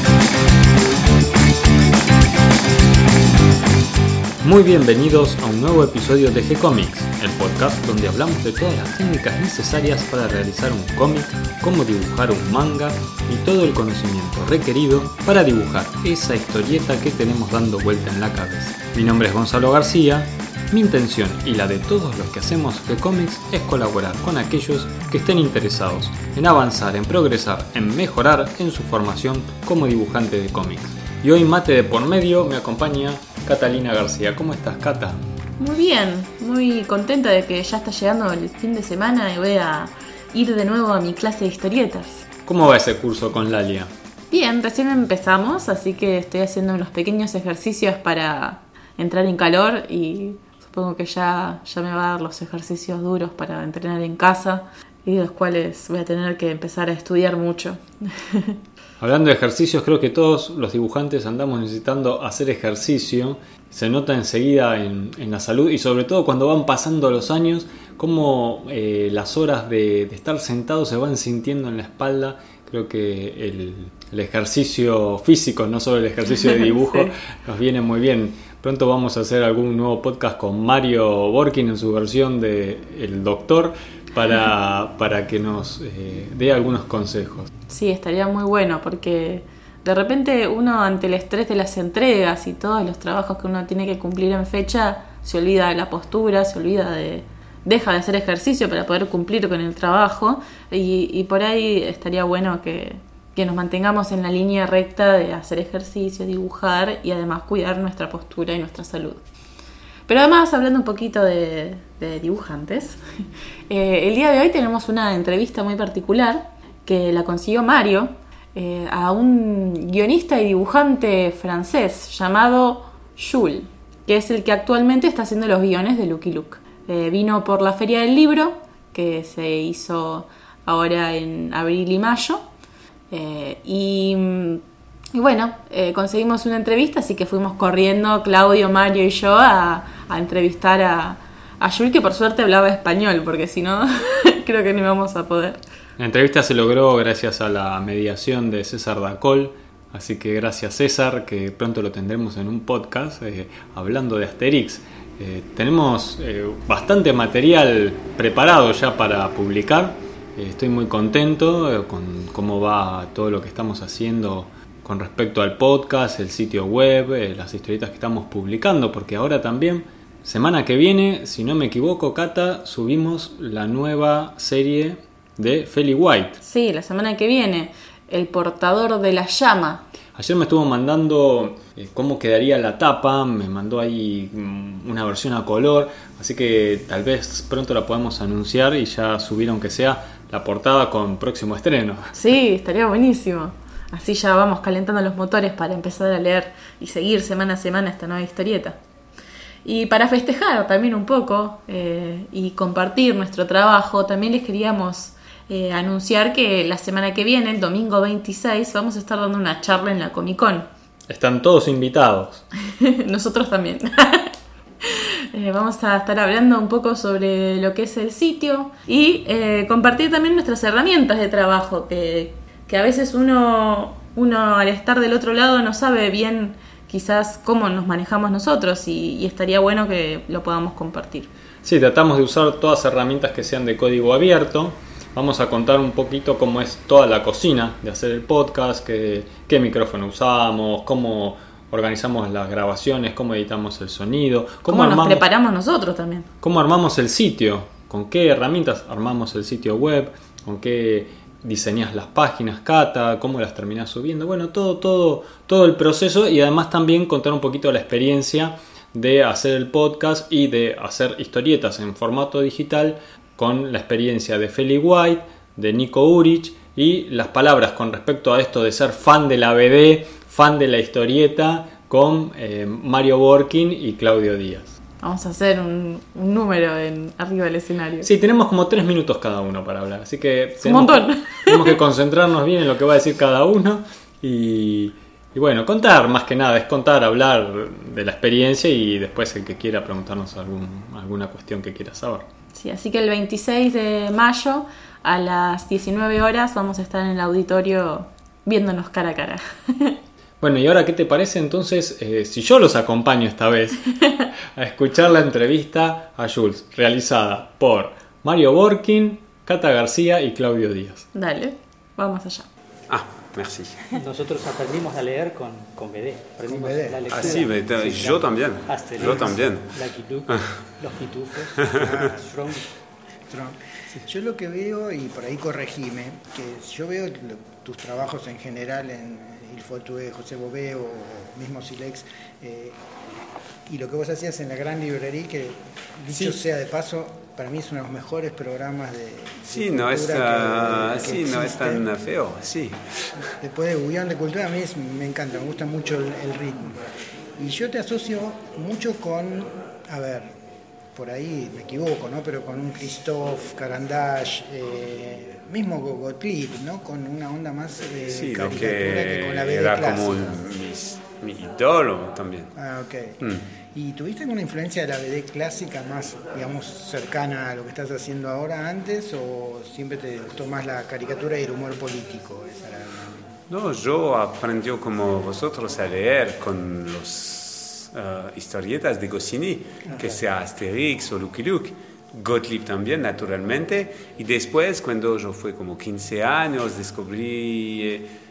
Muy bienvenidos a un nuevo episodio de G-Comics, el podcast donde hablamos de todas las técnicas necesarias para realizar un cómic, cómo dibujar un manga y todo el conocimiento requerido para dibujar esa historieta que tenemos dando vuelta en la cabeza. Mi nombre es Gonzalo García mi intención y la de todos los que hacemos G-Comics es colaborar con aquellos que estén interesados en avanzar, en progresar, en mejorar en su formación como dibujante de cómics. Y hoy mate de por medio me acompaña Catalina García. ¿Cómo estás, Cata? Muy bien, muy contenta de que ya está llegando el fin de semana y voy a ir de nuevo a mi clase de historietas. ¿Cómo va ese curso con Lalia? Bien, recién empezamos, así que estoy haciendo unos pequeños ejercicios para entrar en calor y Supongo que ya, ya me va a dar los ejercicios duros para entrenar en casa y los cuales voy a tener que empezar a estudiar mucho. Hablando de ejercicios, creo que todos los dibujantes andamos necesitando hacer ejercicio. Se nota enseguida en, la salud y sobre todo cuando van pasando los años, cómo eh, las horas de, estar sentados se van sintiendo en la espalda. Creo que el, ejercicio físico, no solo el ejercicio de dibujo, nos viene muy bien. Pronto vamos a hacer algún nuevo podcast con Mario Borkin en su versión de El Doctor para, para que nos eh, dé algunos consejos. Sí, estaría muy bueno porque de repente uno ante el estrés de las entregas y todos los trabajos que uno tiene que cumplir en fecha, se olvida de la postura, se olvida de... deja de hacer ejercicio para poder cumplir con el trabajo y, y por ahí estaría bueno que, que nos mantengamos en la línea recta de hacer ejercicio, dibujar y además cuidar nuestra postura y nuestra salud. Pero además, hablando un poquito de, dibujantes, eh, el día de hoy tenemos una entrevista muy particular que la consiguió Mario eh, a un guionista y dibujante francés llamado Jules, que es el que actualmente está haciendo los guiones de Lucky Luke. Eh, vino por la Feria del Libro, que se hizo ahora en abril y mayo, eh, y, bueno, eh, conseguimos una entrevista, así que fuimos corriendo, Claudio, Mario y yo, a, entrevistar a, a que por suerte hablaba español, porque si no, creo que no íbamos a poder. La entrevista se logró gracias a la mediación de César Dacol, así que gracias César, que pronto lo tendremos en un podcast eh, hablando de Asterix. tenemos bastante material preparado ya para publicar. Eh, estoy muy contento eh, con cómo va todo lo que estamos haciendo con respecto al podcast, el sitio web, eh, las historietas que estamos publicando, porque ahora también, semana que viene, si no me equivoco, Cata, subimos la nueva serie de Feli White. Sí, la semana que viene, El portador de la llama. Ayer me estuvo mandando cómo quedaría la tapa, me mandó ahí mm, una versión a color, así que tal vez pronto la podamos anunciar y ya subir aunque sea la portada con próximo estreno. Sí, estaría buenísimo. Así ya vamos calentando los motores para empezar a leer y seguir semana a semana esta nueva historieta. Y para festejar también un poco eh, y compartir nuestro trabajo, también les queríamos eh, anunciar que la semana que viene, el domingo 26, vamos a estar dando una charla en la Comic Con. Están todos invitados. Nosotros también. Eh, vamos a estar hablando un poco sobre lo que es el sitio y eh, compartir también nuestras herramientas de trabajo, que, a veces uno, uno al estar del otro lado no sabe bien quizás cómo nos manejamos nosotros y, estaría bueno que lo podamos compartir. Sí, tratamos de usar todas herramientas que sean de código abierto. Vamos a contar un poquito cómo es toda la cocina de hacer el podcast, qué, qué micrófono usamos, cómo organizamos las grabaciones, cómo editamos el sonido, cómo, nos preparamos nosotros también. Cómo armamos el sitio, con qué herramientas armamos el sitio web, con qué diseñas las páginas, Cata, cómo las terminas subiendo, bueno, todo, todo, todo el proceso y además también contar un poquito la experiencia de hacer el podcast y de hacer historietas en formato digital con la experiencia de Feli White, de Nico Urich y las palabras con respecto a esto de ser fan de la BD fan de la historieta con eh, Mario Borkin y Claudio Díaz. Vamos a hacer un, número en, arriba del escenario. Sí, tenemos como tres minutos cada uno para hablar, así que... un montón. Tenemos que concentrarnos bien en lo que va a decir cada uno y, y bueno, contar más que nada, es contar, hablar de la experiencia y después el que quiera preguntarnos algún, alguna cuestión que quiera saber. Sí, así que el 26 de mayo a las 19 horas vamos a estar en el auditorio viéndonos cara a cara. Bueno, y ahora, ¿qué te parece entonces eh, si yo los acompaño esta vez a escuchar la entrevista a Jules, realizada por Mario Borkin, Cata García y Claudio Díaz? Dale, vamos allá. Ah, merci. Nosotros aprendimos a leer con, con BD. Aprendimos BD. la lectura. Ah, sí, yo también. Asterix, Yo también. Lucky Luke, Los Pitufos, Strong. Trump. Yo lo que veo, y por ahí corregime, que yo veo tus trabajos en general en Il Fotue, José Bové o mismo Silex, eh, y lo que vos hacías en la gran librería, que dicho Sí. sea de paso, para mí es uno de los mejores programas de. de Sí, no es, cultura ah, que- que sí, no es existe. tan feo, sí. Después de Bullón de Cultura, a mí es- me encanta, me gusta mucho el, el ritmo. Y yo te asocio mucho con, a ver, por ahí me equivoco, ¿no? Pero con un Christophe, Carandash, eh, mismo Go- Gottlieb, ¿no? Con una onda más de Sí, lo caricatura que, que con la BD era clásica. como mis- mi ídolo también. Ah, ok. Mm. ¿Y tuviste alguna influencia de la BD clásica más, digamos, cercana a lo que estás haciendo ahora antes o siempre te gustó más la caricatura y el humor político? Esa era la- No, yo aprendí como vosotros a leer con los eh, historietas de Goscinny, que sea Asterix o Lucky Luke. Gottlieb también, naturalmente. Y después, cuando yo fui como 15 años, descubrí eh,